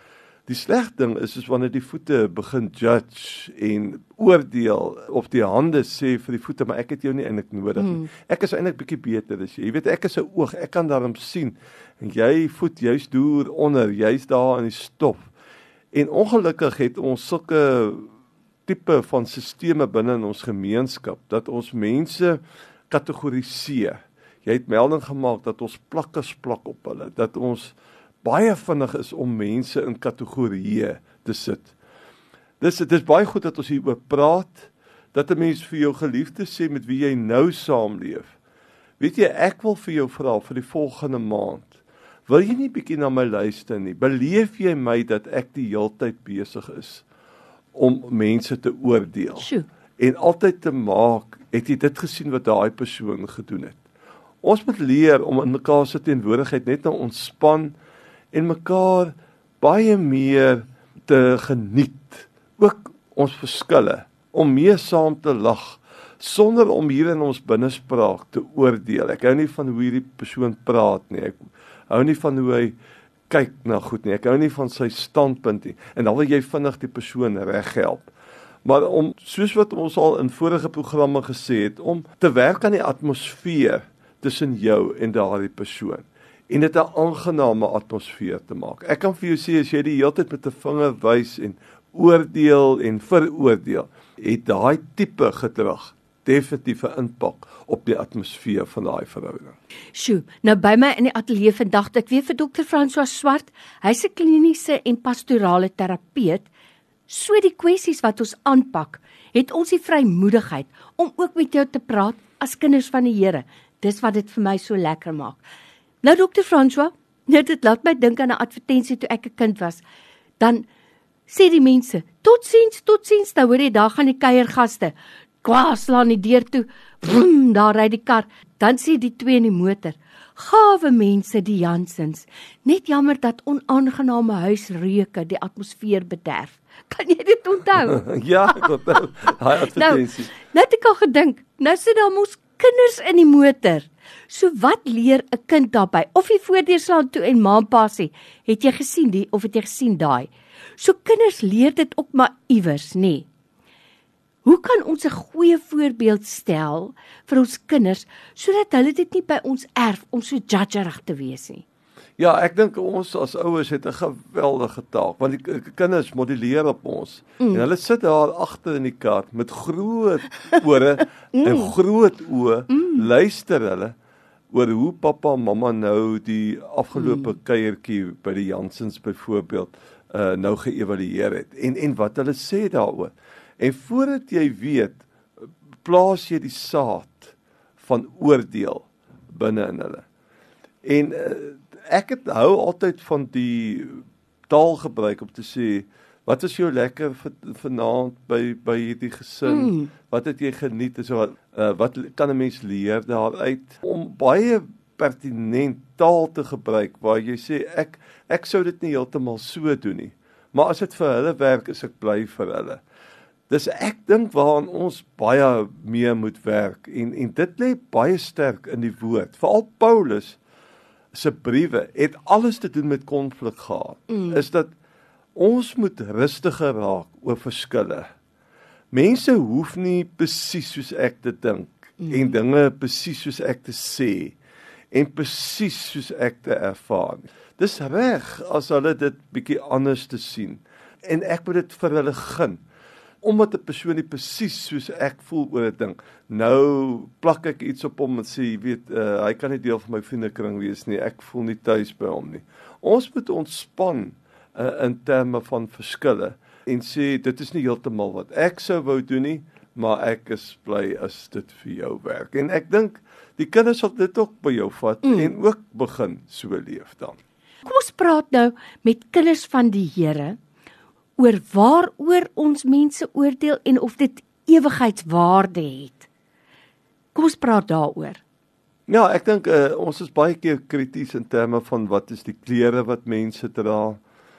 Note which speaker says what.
Speaker 1: Die slegte ding is is wanneer die voete begin judge en oordeel of die hande sê vir die voete maar ek het jou nie eintlik nodig nie. Hmm. Ek is eintlik bietjie beter as jy. Jy weet ek is 'n oog, ek kan daarom sien. En jy voet jy's deur onder, jy's daar in die stof. En ongelukkig het ons sulke tipe van sisteme binne in ons gemeenskap dat ons mense kategoriseer. Jy het melding gemaak dat ons plakkers plak op hulle, dat ons baie vinnig is om mense in kategorieë te sit. Dis dit is baie goed dat ons hieroor praat dat 'n mens vir jou geliefde sê met wie jy nou saamleef. Weet jy, ek wil vir jou vra vir die volgende maand. Wil jy nie bietjie na my luister nie? Beleef jy my dat ek die heeltyd besig is om mense te oordeel?
Speaker 2: Sjoe.
Speaker 1: En altyd te maak, het jy dit gesien wat daai persoon gedoen het? Ons moet leer om in mekaar se teenwoordigheid net nou ontspan en mekaar baie meer te geniet. Ook ons verskille om mee saam te lag sonder om hier in ons binnespraak te oordeel. Ek hou nie van hoe hierdie persoon praat nie. Ek hou nie van hoe hy kyk na goed nie. Ek hou nie van sy standpunt nie. En dan wil jy vinnig die persoon reghelp. Maar om soos wat ons al in vorige programme gesê het om te werk aan die atmosfeer tussen jou en daardie persoon en dit 'n aangename atmosfeer te maak. Ek kan vir jou sê as jy die hele tyd met 'n vinger wys en oordeel en veroordeel, het daai tipe gedrag definitief 'n impak op die atmosfeer van daai verhouding.
Speaker 2: Sjoe, nou by my in die ateljee vandag ek weer vir dokter François Swart. Hy's 'n kliniese en pastorale terapeut. So die kwessies wat ons aanpak, het ons die vrymoedigheid om ook met jou te praat as kinders van die Here. Dis wat dit vir my so lekker maak. Nou dokter François, net dit laat my dink aan 'n advertensie toe ek 'n kind was. Dan sê die mense, "Totsiens, totsiens." Nou hoor jy, daar gaan die kuiergaste. Kwaas slaan die deur toe. Vroom, daar ry die kar. Dan sê die twee in die motor, "Gawe mense, die Jansens. Net jammer dat onaangename huisreuke die atmosfeer bederf." Kan jy dit onthou?
Speaker 1: ja, ek onthou daai advertensie.
Speaker 2: Nou, nou het ek al gedink, nou sit daar mos kinders in die motor. So wat leer 'n kind daarbey? Of jy voordeur slaan toe en ma en pa sê, "Het jy gesien die of het jy gesien daai?" So kinders leer dit ook maar iewers, nê? Nee. Hoe kan ons 'n goeie voorbeeld stel vir ons kinders sodat hulle dit nie by ons erf om so judgerig te wees nie?
Speaker 1: Ja, ek dink ons as ouers het 'n geweldige taak want die kinders modelleer op ons mm. en hulle sit daar agter in die kar met groot ore mm. en groot oë mm. luister hulle oor hoe pappa en mamma nou die afgelope mm. kuiertjie by die Jansens byvoorbeeld uh, nou geëvalueer het en en wat hulle sê daaroor. En voordat jy weet, plaas jy die saad van oordeel binne in hulle. En uh, ek het hou altyd van die taal gebruik om te sê wat is jou lekker vanaand by by hierdie gesin? Mm. Wat het jy geniet en so wat uh, wat kan 'n mens leer daaruit om baie pertinent taal te gebruik waar jy sê ek ek sou dit nie heeltemal so doen nie. Maar as dit vir hulle werk, is ek bly vir hulle. Dis ek dink waaraan ons baie meer moet werk en en dit lê baie sterk in die woord. Veral Paulus se briewe het alles te doen met konflik gehad. Mm. Is dat ons moet rustiger raak oor verskille. Mense hoef nie presies soos ek te dink mm. en dinge presies soos ek te sê en presies soos ek te ervaar. Dis reg as hulle dit bietjie anders te sien. En ek moet dit vir hulle gun. Omdat 'n persoon nie presies soos ek voel oor 'n ding. Nou plak ek iets op hom en sê, jy weet, uh, hy kan nie deel van my vriendekring wees nie. Ek voel nie tuis by hom nie. Ons moet ontspan uh, in terme van verskille en sê dit is nie heeltemal wat ek sou wou doen nie, maar ek is bly as dit vir jou werk. En ek dink die kinders sal dit ook by jou vat mm. en ook begin so leef dan.
Speaker 2: Kom ons praat nou met kinders van die Here oor waaroor ons mense oordeel en of dit ewigheidswaarde het. Kom ons praat daaroor.
Speaker 1: Ja, ek dink uh, ons is baie keer krities in terme van wat is die klere wat mense dra.